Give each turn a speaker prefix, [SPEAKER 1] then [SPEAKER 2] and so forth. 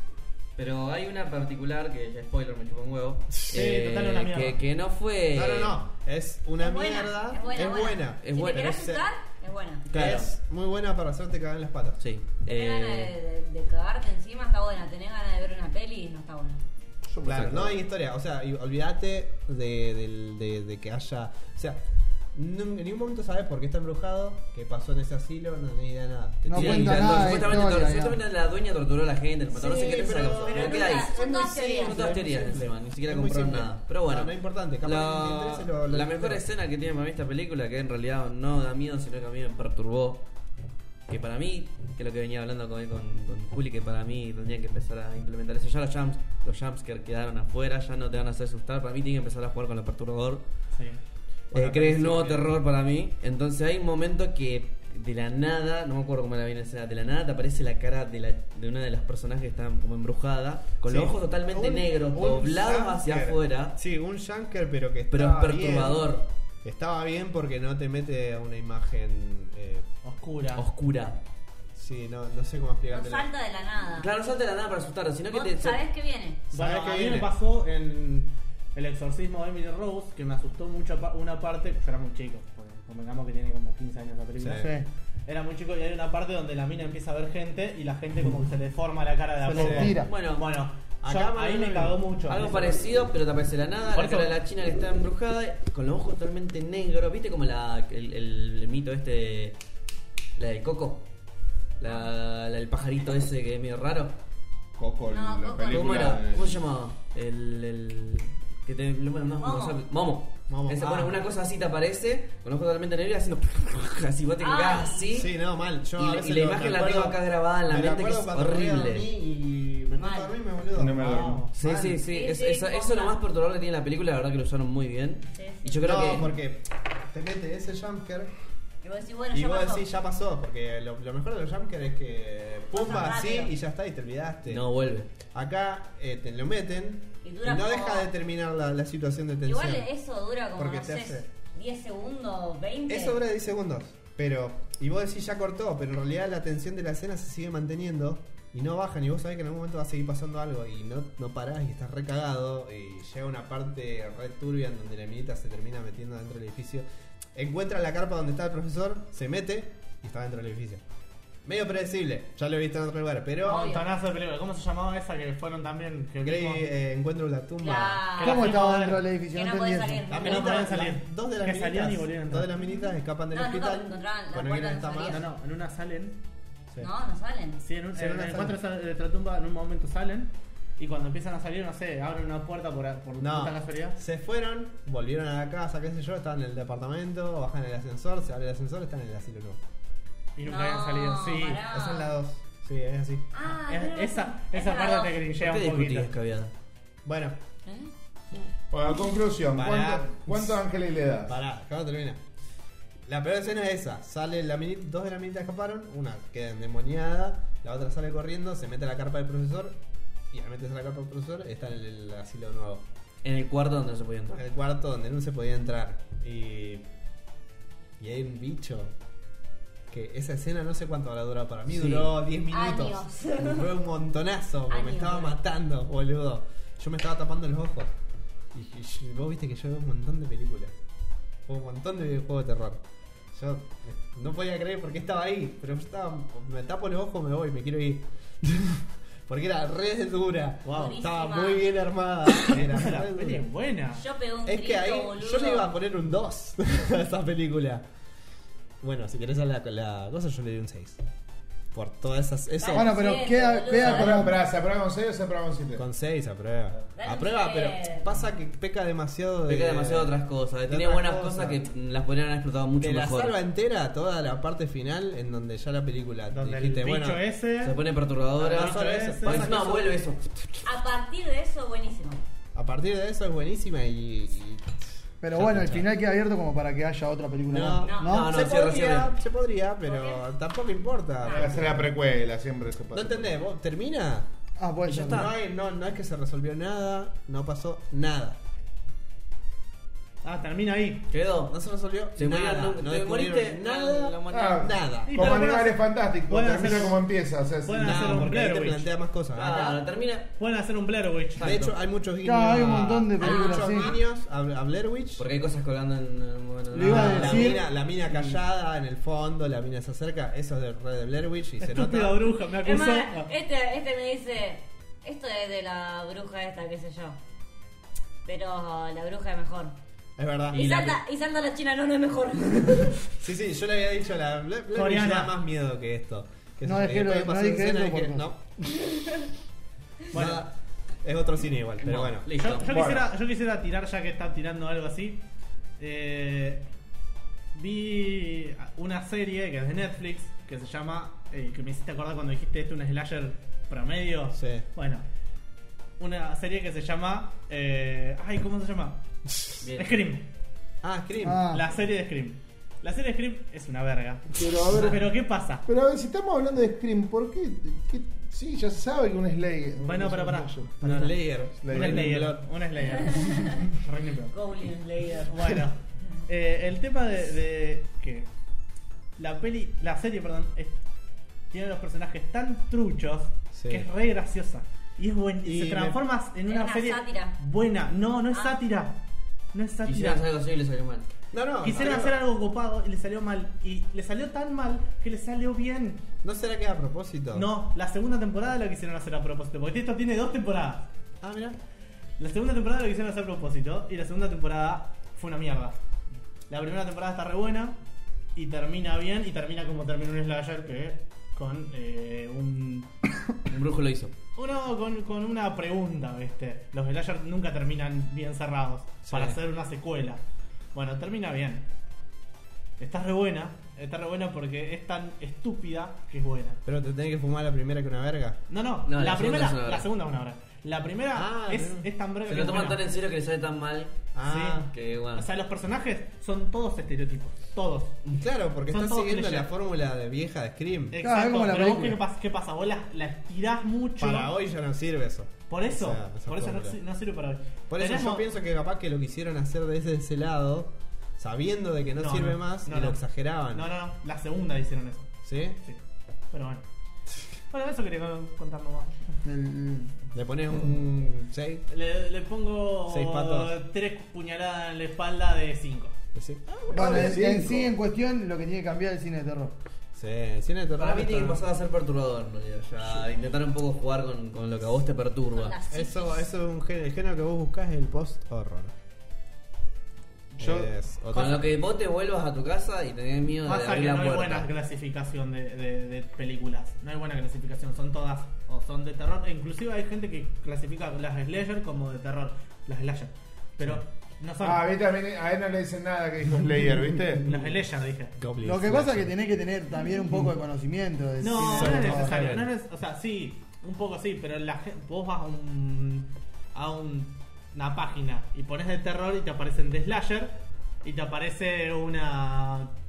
[SPEAKER 1] Pero hay una particular que ya spoiler me chupó un huevo. Eh,
[SPEAKER 2] Sí, total, una mierda.
[SPEAKER 1] que, que no fue.
[SPEAKER 3] No, no, no. Es una
[SPEAKER 4] Es buena,
[SPEAKER 3] mierda.
[SPEAKER 4] es buena,
[SPEAKER 3] es
[SPEAKER 4] buena.
[SPEAKER 3] buena.
[SPEAKER 1] Es
[SPEAKER 4] si
[SPEAKER 1] buena,
[SPEAKER 4] te querés
[SPEAKER 3] pero es-
[SPEAKER 4] asustar, es buena.
[SPEAKER 1] Claro.
[SPEAKER 3] Es muy buena para hacerte cagar en las patas.
[SPEAKER 1] Sí.
[SPEAKER 4] Tenés ganas
[SPEAKER 1] eh,
[SPEAKER 4] de, de- de cagarte encima, está buena. Tenés ganas de ver una peli, no está buena.
[SPEAKER 3] Claro, no hay historia. O sea, y olvídate de, del- de- de que haya. O sea, no- en ningún momento sabes por qué está embrujado, qué pasó en ese asilo, no tenés idea de nada. Te
[SPEAKER 5] No
[SPEAKER 3] tiran-
[SPEAKER 5] cuenta
[SPEAKER 1] la-
[SPEAKER 5] nada de
[SPEAKER 1] Supuestamente,
[SPEAKER 5] historia,
[SPEAKER 1] tor-
[SPEAKER 5] digamos.
[SPEAKER 1] supuestamente la dueña torturó a la gente, el matador, no sé qué te saca.
[SPEAKER 4] pero
[SPEAKER 1] ¿Qué
[SPEAKER 4] nunca-
[SPEAKER 1] hay?
[SPEAKER 4] son todas teorías.
[SPEAKER 1] Son todas teorías encima, ni siquiera compraron nada. Pero bueno.
[SPEAKER 3] No, no es importante, capaz que quien te
[SPEAKER 1] la,
[SPEAKER 3] interese lo- lo-
[SPEAKER 1] la mejor escena que tiene para mí esta película, que en realidad no da miedo, sino que a mí me perturbó. Que para mí, que es lo que venía hablando con, con, con Juli, que para mí tendrían que empezar a implementar eso. Ya los jumps, los jumps que quedaron afuera ya no te van a hacer asustar. Para mí tienen que empezar a jugar con lo perturbador.
[SPEAKER 2] Sí.
[SPEAKER 1] Eh, crees nuevo
[SPEAKER 3] sí.
[SPEAKER 1] terror para mí. Entonces hay un momento que de la nada, no me acuerdo cómo era bien la escena, de la nada te aparece la cara de, la, de una de las personajes que están como embrujada, con
[SPEAKER 3] Sí.
[SPEAKER 1] los ojos totalmente
[SPEAKER 3] Un-
[SPEAKER 1] negros,
[SPEAKER 3] un
[SPEAKER 1] doblados hacia
[SPEAKER 3] shanker.
[SPEAKER 1] afuera,
[SPEAKER 3] Sí, un shanker, pero que
[SPEAKER 1] pero
[SPEAKER 3] estaba
[SPEAKER 1] perturbador,
[SPEAKER 3] bien. Estaba bien porque no te mete a una imagen. eh,
[SPEAKER 2] Oscura.
[SPEAKER 1] oscura.
[SPEAKER 3] sí, no, no sé cómo
[SPEAKER 4] No
[SPEAKER 3] explicártelo.
[SPEAKER 4] salta de la
[SPEAKER 3] Ah.
[SPEAKER 4] nada.
[SPEAKER 1] Claro, no salta de la nada para asustar, sino que
[SPEAKER 4] Vos
[SPEAKER 1] te...
[SPEAKER 4] sabés que viene.
[SPEAKER 2] Bueno,
[SPEAKER 3] ¿Sabés
[SPEAKER 2] a
[SPEAKER 3] qué
[SPEAKER 2] mí
[SPEAKER 3] viene?
[SPEAKER 2] me pasó en el exorcismo de Emily Rose que me asustó mucho pa- una parte, yo era muy chico, porque convengamos que tiene como 15 años la película.
[SPEAKER 3] Sí.
[SPEAKER 2] Era muy chico y hay una parte donde la mina empieza a ver gente y la gente como que se le forma la cara de a
[SPEAKER 5] Se le
[SPEAKER 2] poco.
[SPEAKER 5] tira.
[SPEAKER 1] Bueno,
[SPEAKER 2] Bueno,
[SPEAKER 3] Acá
[SPEAKER 2] yo-
[SPEAKER 3] más
[SPEAKER 2] ahí
[SPEAKER 3] o
[SPEAKER 2] me
[SPEAKER 3] menos.
[SPEAKER 2] cagó mucho.
[SPEAKER 1] Algo
[SPEAKER 2] Eso.
[SPEAKER 1] parecido, pero te aparece la nada,
[SPEAKER 2] Por
[SPEAKER 1] la
[SPEAKER 2] eso-
[SPEAKER 1] cara de la china que está embrujada, con los ojos totalmente negros, ¿viste? Como la, el, el mito este, de- la del coco, la, la del pajarito ese que es medio raro.
[SPEAKER 6] Coco,
[SPEAKER 4] No, Coco.
[SPEAKER 1] ¿Cómo
[SPEAKER 4] Película
[SPEAKER 1] era? ¿Cómo se llamaba? El, el que te... Bueno, no,
[SPEAKER 4] Momo.
[SPEAKER 1] no sabe- Momo.
[SPEAKER 3] Momo,
[SPEAKER 1] Ese,
[SPEAKER 3] ah.
[SPEAKER 1] bueno, una cosa así te aparece, con los ojos totalmente negros y haciendo... Así vos te
[SPEAKER 4] Ay.
[SPEAKER 1] quedás así.
[SPEAKER 3] Sí, no, mal. Yo
[SPEAKER 1] Y-
[SPEAKER 3] a
[SPEAKER 1] y
[SPEAKER 3] veces
[SPEAKER 1] la
[SPEAKER 3] lo-
[SPEAKER 1] imagen
[SPEAKER 3] me
[SPEAKER 1] la tengo
[SPEAKER 3] acuerdo-
[SPEAKER 1] acá grabada en la
[SPEAKER 3] me
[SPEAKER 1] mente, que
[SPEAKER 3] acuerdo
[SPEAKER 1] es
[SPEAKER 3] cuando me voy a
[SPEAKER 1] horrible.
[SPEAKER 3] dormir Y me
[SPEAKER 4] Mal.
[SPEAKER 3] acuerdo a mí me boludo.
[SPEAKER 6] Una ponerme al horno.
[SPEAKER 1] Sí, sí, sí.
[SPEAKER 4] Sí,
[SPEAKER 1] es-
[SPEAKER 4] sí,
[SPEAKER 1] eso, eso es lo
[SPEAKER 4] posta.
[SPEAKER 1] más perturbador que tiene la película, la verdad que lo usaron muy bien.
[SPEAKER 4] Sí, sí.
[SPEAKER 1] Y yo creo
[SPEAKER 3] no,
[SPEAKER 1] que.
[SPEAKER 3] porque te mete ese Jumpker
[SPEAKER 4] Y vos decís, bueno,
[SPEAKER 3] y
[SPEAKER 4] ya
[SPEAKER 3] vos
[SPEAKER 4] pasó.
[SPEAKER 3] decís, ya pasó. Porque lo, lo mejor de los Jumpker es que pumba
[SPEAKER 4] Pasa
[SPEAKER 3] así
[SPEAKER 4] rápido.
[SPEAKER 3] y ya está y te olvidaste.
[SPEAKER 1] este, No vuelve.
[SPEAKER 3] Acá eh, te lo meten
[SPEAKER 4] Y
[SPEAKER 3] y,
[SPEAKER 4] dura
[SPEAKER 3] no
[SPEAKER 4] como-
[SPEAKER 3] deja de terminar la, la situación de tensión.
[SPEAKER 4] Igual eso dura como,
[SPEAKER 3] Porque
[SPEAKER 4] no
[SPEAKER 3] te
[SPEAKER 4] sé,
[SPEAKER 3] hace-
[SPEAKER 4] 10 segundos, 20.
[SPEAKER 3] Eso dura 10 segundos. Pero, y vos decís ya cortó, pero en realidad la tensión de la escena se sigue manteniendo y no bajan. Y vos sabés que en algún momento va a seguir pasando algo y no, no parás y estás recagado. Y llega una parte re turbia en donde la minita se termina metiendo dentro del edificio. Encuentra la carpa donde está el profesor, se mete y está dentro del edificio. Medio predecible, ya lo he visto en otro lugar, pero.
[SPEAKER 4] Obvio.
[SPEAKER 2] Montonazo de película. ¿Cómo se llamaba esa que fueron también? Que
[SPEAKER 3] Grey
[SPEAKER 2] vimos?
[SPEAKER 3] eh, encuentra la tumba.
[SPEAKER 4] Claro.
[SPEAKER 2] Que la
[SPEAKER 5] ¿Cómo
[SPEAKER 2] fuimos a
[SPEAKER 5] estaba
[SPEAKER 2] ver.
[SPEAKER 5] dentro del edificio?
[SPEAKER 4] Ah, Que
[SPEAKER 5] No
[SPEAKER 4] no podés
[SPEAKER 5] entendí
[SPEAKER 4] salir.
[SPEAKER 5] eso.
[SPEAKER 3] Las
[SPEAKER 2] Que no
[SPEAKER 3] minitas-
[SPEAKER 2] podían salir.
[SPEAKER 3] las- dos de las
[SPEAKER 2] Que
[SPEAKER 3] minitas,
[SPEAKER 2] salían y volvían a entrar.
[SPEAKER 3] dos de las minitas escapan del
[SPEAKER 4] No, no,
[SPEAKER 3] hospital.
[SPEAKER 4] encontraban la
[SPEAKER 3] cuando
[SPEAKER 4] puerta
[SPEAKER 3] quieren estar
[SPEAKER 4] de
[SPEAKER 3] más.
[SPEAKER 4] salida.
[SPEAKER 2] No, no, en una salen.
[SPEAKER 3] Sí.
[SPEAKER 4] No, no salen.
[SPEAKER 2] Sí, en un,
[SPEAKER 3] Sí,
[SPEAKER 2] en
[SPEAKER 3] en una
[SPEAKER 2] el encuentro esa- de la tumba en un momento salen. Y cuando empiezan a salir, no sé, abren una puerta por, por
[SPEAKER 3] No,
[SPEAKER 2] puta casualidad.
[SPEAKER 3] se fueron, volvieron a la casa, qué sé yo, están en el departamento, bajan el ascensor, se abre el ascensor, están en el asilo nuevo.
[SPEAKER 2] Y nunca
[SPEAKER 4] No,
[SPEAKER 2] habían salido. Sí.
[SPEAKER 4] pará.
[SPEAKER 3] Esa es la 2. Sí, es así.
[SPEAKER 4] Ah,
[SPEAKER 2] Es-
[SPEAKER 4] tenés razón.
[SPEAKER 2] esa esa
[SPEAKER 4] era
[SPEAKER 2] parte
[SPEAKER 4] dos.
[SPEAKER 2] te
[SPEAKER 1] ¿Por
[SPEAKER 2] grillea
[SPEAKER 1] qué
[SPEAKER 2] un
[SPEAKER 1] discutís
[SPEAKER 2] poquito.
[SPEAKER 1] escabiada?
[SPEAKER 3] Bueno,
[SPEAKER 4] ¿Eh?
[SPEAKER 6] Bueno, conclusión,
[SPEAKER 3] Pará.
[SPEAKER 6] ¿cuánto- ¿cuántos ángeles le das?
[SPEAKER 3] pará, acá no termina. La peor escena es esa. Sale la minita, dos de las minitas escaparon, una queda endemoniada, la otra sale corriendo, se mete a la carpa del profesor, y al meterse a la carpa del profesor, está en el, el asilo nuevo.
[SPEAKER 1] En el cuarto donde no se podía
[SPEAKER 3] En
[SPEAKER 1] entrar.
[SPEAKER 3] el cuarto donde no se podía entrar. Y. Y hay un bicho. Que esa escena no sé cuánto habrá durado para mí.
[SPEAKER 1] Sí.
[SPEAKER 3] Duró 10 minutos.
[SPEAKER 4] Años.
[SPEAKER 3] Fue un montonazo. porque
[SPEAKER 4] Años,
[SPEAKER 3] me estaba
[SPEAKER 4] boludo.
[SPEAKER 3] matando, boludo. Yo me estaba tapando los ojos. Y, y- y vos viste que yo veo un montón de películas. Veo un montón de videojuegos de terror. Yo eh, no podía creer por qué estaba ahí. Pero yo estaba. Me tapo los ojos, me voy, me quiero ir. Porque era re dura.
[SPEAKER 4] Wow.
[SPEAKER 3] Estaba
[SPEAKER 4] Durísima.
[SPEAKER 3] muy bien armada. Era
[SPEAKER 2] La
[SPEAKER 3] re
[SPEAKER 2] peli
[SPEAKER 3] dura.
[SPEAKER 2] es buena.
[SPEAKER 4] Yo pegué un
[SPEAKER 3] Es que
[SPEAKER 4] grito,
[SPEAKER 3] ahí
[SPEAKER 4] boludo.
[SPEAKER 3] yo le iba a poner un 2 a esa película. Bueno, si querés a la, la cosa, yo le di un 6. Por todas esas. Eso.
[SPEAKER 5] Bueno, pero
[SPEAKER 4] Siete,
[SPEAKER 5] queda,
[SPEAKER 4] boludo.
[SPEAKER 5] queda
[SPEAKER 6] Pará,
[SPEAKER 5] como.
[SPEAKER 6] pará, ¿se aprueba con 6 o se aprueba con 7?
[SPEAKER 3] Con 6 aprueba.
[SPEAKER 4] Dale un
[SPEAKER 3] Aprueba, pero
[SPEAKER 4] siete.
[SPEAKER 3] pasa que peca demasiado de.
[SPEAKER 1] Peca demasiado de otras cosas.
[SPEAKER 3] de
[SPEAKER 1] Tiene
[SPEAKER 3] otras
[SPEAKER 1] buenas cosas que las podrían haber explotado mucho
[SPEAKER 3] Te la
[SPEAKER 1] mejor.
[SPEAKER 3] salva entera toda la parte final en donde ya la película.
[SPEAKER 2] Donde
[SPEAKER 3] dijiste,
[SPEAKER 2] el bicho
[SPEAKER 3] bueno,
[SPEAKER 1] Se
[SPEAKER 2] ese.
[SPEAKER 1] pone
[SPEAKER 3] Ah,
[SPEAKER 1] perturbadora.
[SPEAKER 3] solo eso.
[SPEAKER 1] Por
[SPEAKER 3] Pasa
[SPEAKER 1] encima
[SPEAKER 3] que eso-
[SPEAKER 1] vuelve eso.
[SPEAKER 4] A partir de eso, buenísimo.
[SPEAKER 3] a partir de eso es buenísima y. y-
[SPEAKER 5] Pero
[SPEAKER 3] ya
[SPEAKER 5] bueno, el
[SPEAKER 3] está.
[SPEAKER 5] final queda abierto como para que haya otra película
[SPEAKER 3] No,
[SPEAKER 5] más.
[SPEAKER 1] Ah, no, no.
[SPEAKER 3] se,
[SPEAKER 1] cierra,
[SPEAKER 3] podría,
[SPEAKER 1] cierra.
[SPEAKER 3] se podría, pero
[SPEAKER 4] ¿Por Ah.
[SPEAKER 3] tampoco importa.
[SPEAKER 6] Para hacer la precuela, siempre se pasa.
[SPEAKER 3] No entendés, vos termina.
[SPEAKER 5] Ah, bueno.
[SPEAKER 1] Ya
[SPEAKER 3] No,
[SPEAKER 1] está.
[SPEAKER 3] hay- no, no es que se resolvió nada, no pasó nada.
[SPEAKER 2] Ah, termina ahí.
[SPEAKER 1] Quedó.
[SPEAKER 3] No se resolvió
[SPEAKER 1] Se
[SPEAKER 3] nada.
[SPEAKER 1] murieron,
[SPEAKER 3] no
[SPEAKER 1] te
[SPEAKER 3] descubrieron
[SPEAKER 1] moriste,
[SPEAKER 3] nada.
[SPEAKER 1] la muerte.
[SPEAKER 6] Ah,
[SPEAKER 3] nada.
[SPEAKER 2] Y
[SPEAKER 6] Como
[SPEAKER 2] para-
[SPEAKER 6] animales fantásticos,
[SPEAKER 2] pueden
[SPEAKER 6] termina
[SPEAKER 2] hacer-
[SPEAKER 6] como empieza. O sea, es-
[SPEAKER 2] pueden
[SPEAKER 3] No,
[SPEAKER 2] hacer un
[SPEAKER 3] porque ahí te
[SPEAKER 2] Blair Witch.
[SPEAKER 3] plantea más cosas.
[SPEAKER 1] Ah,
[SPEAKER 3] Acá,
[SPEAKER 1] no, termina.
[SPEAKER 2] Pueden hacer un Blair Witch.
[SPEAKER 3] de hecho, hay muchos guiños.
[SPEAKER 5] Claro, hay un montón de
[SPEAKER 3] a-
[SPEAKER 5] películas,
[SPEAKER 3] Hay muchos
[SPEAKER 5] sí.
[SPEAKER 3] guiños a, a Blair Witch.
[SPEAKER 1] Porque hay cosas colgando en. en- Bueno,
[SPEAKER 5] Le iba a
[SPEAKER 1] nada.
[SPEAKER 3] la,
[SPEAKER 5] decir-
[SPEAKER 3] mina, la mina callada en el fondo, la mina se acerca. Eso es de Red de Blair Witch y se
[SPEAKER 2] Estúpida
[SPEAKER 3] nota.
[SPEAKER 2] bruja, me
[SPEAKER 4] Es
[SPEAKER 2] acusó.
[SPEAKER 4] más,
[SPEAKER 2] Ah.
[SPEAKER 4] este, este me dice, esto es de la bruja esta, qué sé yo. Pero la bruja es mejor.
[SPEAKER 3] Es
[SPEAKER 2] Ah,
[SPEAKER 3] verdad.
[SPEAKER 4] Y,
[SPEAKER 3] Y la-
[SPEAKER 4] salta, y salta la china, no, no es mejor.
[SPEAKER 3] Sí, sí, yo le había dicho a la Blair, Blair Witch
[SPEAKER 2] Coreana.
[SPEAKER 3] da más miedo que esto. Que
[SPEAKER 5] No
[SPEAKER 3] se-
[SPEAKER 5] dejé
[SPEAKER 3] y
[SPEAKER 5] lo-
[SPEAKER 3] después
[SPEAKER 5] no
[SPEAKER 3] pasó
[SPEAKER 5] dije
[SPEAKER 3] escena
[SPEAKER 5] eso
[SPEAKER 3] y dije,
[SPEAKER 5] por-
[SPEAKER 3] no.
[SPEAKER 2] Bueno.
[SPEAKER 3] Nada. es otro cine igual, pero bueno.
[SPEAKER 1] Listo.
[SPEAKER 2] Yo, yo
[SPEAKER 6] Bueno.
[SPEAKER 2] quisiera, yo quisiera tirar, ya que está tirando algo así. eh, vi una serie que es de Netflix que se llama. eh, que me hiciste acordar cuando dijiste este, un slasher promedio.
[SPEAKER 3] Sí.
[SPEAKER 2] Bueno, una serie que se llama. eh, ay, ¿cómo se llama?
[SPEAKER 1] Bien.
[SPEAKER 2] Scream.
[SPEAKER 3] Ah, Scream.
[SPEAKER 5] Ah.
[SPEAKER 2] La serie de Scream. La serie de Scream es una verga.
[SPEAKER 6] Pero a ver,
[SPEAKER 2] Pero ¿qué pasa?
[SPEAKER 6] pero a ver, si estamos hablando de Scream, ¿por qué? ¿Qué- Sí, ya se sabe que un Slayer.
[SPEAKER 2] Bueno,
[SPEAKER 6] un-
[SPEAKER 2] pero pará.
[SPEAKER 6] un-
[SPEAKER 3] Un
[SPEAKER 2] No, no.
[SPEAKER 3] Slayer.
[SPEAKER 2] Un
[SPEAKER 6] Slayer.
[SPEAKER 2] Slayer. Un Slayer. Reign in Blood.
[SPEAKER 4] Goblin Slayer.
[SPEAKER 2] Bueno, eh, el tema de, de que la peli, la serie, perdón, es- tiene los personajes tan truchos
[SPEAKER 3] Sí.
[SPEAKER 2] que es re graciosa y es buen,
[SPEAKER 3] Y
[SPEAKER 2] se
[SPEAKER 3] me-
[SPEAKER 2] transforma en
[SPEAKER 4] Es
[SPEAKER 2] una
[SPEAKER 4] una
[SPEAKER 2] serie
[SPEAKER 4] sátira.
[SPEAKER 2] buena. No, no es
[SPEAKER 4] Ah.
[SPEAKER 2] sátira, no es sátira.
[SPEAKER 1] Quisieras algo así y le salió mal.
[SPEAKER 3] No, no.
[SPEAKER 2] Quisieron
[SPEAKER 3] no,
[SPEAKER 2] hacer algo copado y le salió mal y le salió tan mal que le salió bien.
[SPEAKER 3] ¿No será que era a propósito?
[SPEAKER 2] No, la segunda temporada la quisieron hacer a propósito porque esto tiene dos temporadas.
[SPEAKER 3] Ah, mira.
[SPEAKER 2] La segunda temporada lo quisieron hacer a propósito y la segunda temporada fue una mierda. La primera temporada está re buena y termina bien y termina como termina un slasher que es con eh, un...
[SPEAKER 1] El brujo lo hizo.
[SPEAKER 2] Uno con, con una pregunta, ¿viste? Los slasher nunca terminan bien cerrados
[SPEAKER 3] Sí.
[SPEAKER 2] para hacer una secuela. Bueno, termina bien. Está re buena, está re buena porque es tan estúpida que es buena.
[SPEAKER 3] Pero te tenés que fumar la primera que una verga.
[SPEAKER 2] No, no,
[SPEAKER 1] No,
[SPEAKER 2] la,
[SPEAKER 1] la segunda
[SPEAKER 2] primera,
[SPEAKER 1] es una hora.
[SPEAKER 2] la segunda es una hora. La primera
[SPEAKER 3] Ah,
[SPEAKER 2] es,
[SPEAKER 3] no.
[SPEAKER 2] es tan breve.
[SPEAKER 1] Se
[SPEAKER 2] que
[SPEAKER 1] lo
[SPEAKER 2] es
[SPEAKER 1] toman
[SPEAKER 2] buena.
[SPEAKER 1] tan en serio que le sale tan mal.
[SPEAKER 3] Ah,
[SPEAKER 1] Que bueno.
[SPEAKER 2] O sea, los personajes son todos estereotipos. Todos.
[SPEAKER 3] Claro, porque
[SPEAKER 2] Mm. Son
[SPEAKER 3] está
[SPEAKER 2] todos Eh,
[SPEAKER 3] siguiendo la
[SPEAKER 2] clichés.
[SPEAKER 3] fórmula de vieja de Scream.
[SPEAKER 5] es
[SPEAKER 2] Exacto.
[SPEAKER 5] como la
[SPEAKER 2] Pero vos, ¿qué,
[SPEAKER 5] película.
[SPEAKER 2] no pas- qué pasa? Vos la, la estirás mucho.
[SPEAKER 3] Para hoy ya no sirve eso.
[SPEAKER 2] Por eso.
[SPEAKER 3] O sea, esa
[SPEAKER 2] por eso no,
[SPEAKER 3] fórmula.
[SPEAKER 2] si- no sirve para hoy.
[SPEAKER 3] Por eso
[SPEAKER 2] Tenemos-
[SPEAKER 3] yo pienso que capaz que lo quisieron hacer desde ese lado, sabiendo de que no, sirve más,
[SPEAKER 2] no,
[SPEAKER 3] y lo
[SPEAKER 2] no.
[SPEAKER 3] exageraban.
[SPEAKER 2] No, no, no. La segunda hicieron eso.
[SPEAKER 3] ¿Sí?
[SPEAKER 2] Sí. Pero bueno. Bueno, eso quería con- contar nomás.
[SPEAKER 3] Le pones un 6.
[SPEAKER 2] Le, le pongo
[SPEAKER 3] Seis patos.
[SPEAKER 2] tres puñaladas en la espalda de cinco.
[SPEAKER 3] Sí,
[SPEAKER 5] Bueno, en, en
[SPEAKER 6] Cinco.
[SPEAKER 5] sí, en cuestión, lo que tiene que cambiar el cine de terror.
[SPEAKER 3] sí, el cine de terror
[SPEAKER 1] Para mí tiene que
[SPEAKER 3] está-
[SPEAKER 1] pasar a ser perturbador, en realidad, ya intentar un poco jugar con, con lo que a vos te perturba.
[SPEAKER 4] Con las psiquis.
[SPEAKER 3] Eso, eso es un género, el género que vos buscás es el post-horror.
[SPEAKER 6] Yo-
[SPEAKER 3] Es otro-
[SPEAKER 1] Con lo que vos te vuelvas a tu casa y tenés miedo de
[SPEAKER 2] Pasa que
[SPEAKER 1] abrir
[SPEAKER 2] no
[SPEAKER 1] la
[SPEAKER 2] hay buena
[SPEAKER 1] puerta.
[SPEAKER 2] clasificación de, de- de películas. No hay buena clasificación. Son todas o son de terror. e inclusive hay gente que clasifica las slasher como de terror. Las slasher. Pero no son.
[SPEAKER 6] Ah, a mí también, a él no le dicen nada que dijo Slayer, ¿viste?
[SPEAKER 2] las slasher, dije.
[SPEAKER 3] Goblin
[SPEAKER 5] Lo que pasa es
[SPEAKER 3] Slasher.
[SPEAKER 5] que tenés que tener también un poco de conocimiento. De
[SPEAKER 2] No,
[SPEAKER 5] cine
[SPEAKER 2] no
[SPEAKER 5] de
[SPEAKER 2] es
[SPEAKER 5] terror.
[SPEAKER 2] necesario. no es- o sea, sí, un poco sí, pero la, gen- vos vas a, un, a un- una página y pones de terror y te aparecen de slasher y te aparece una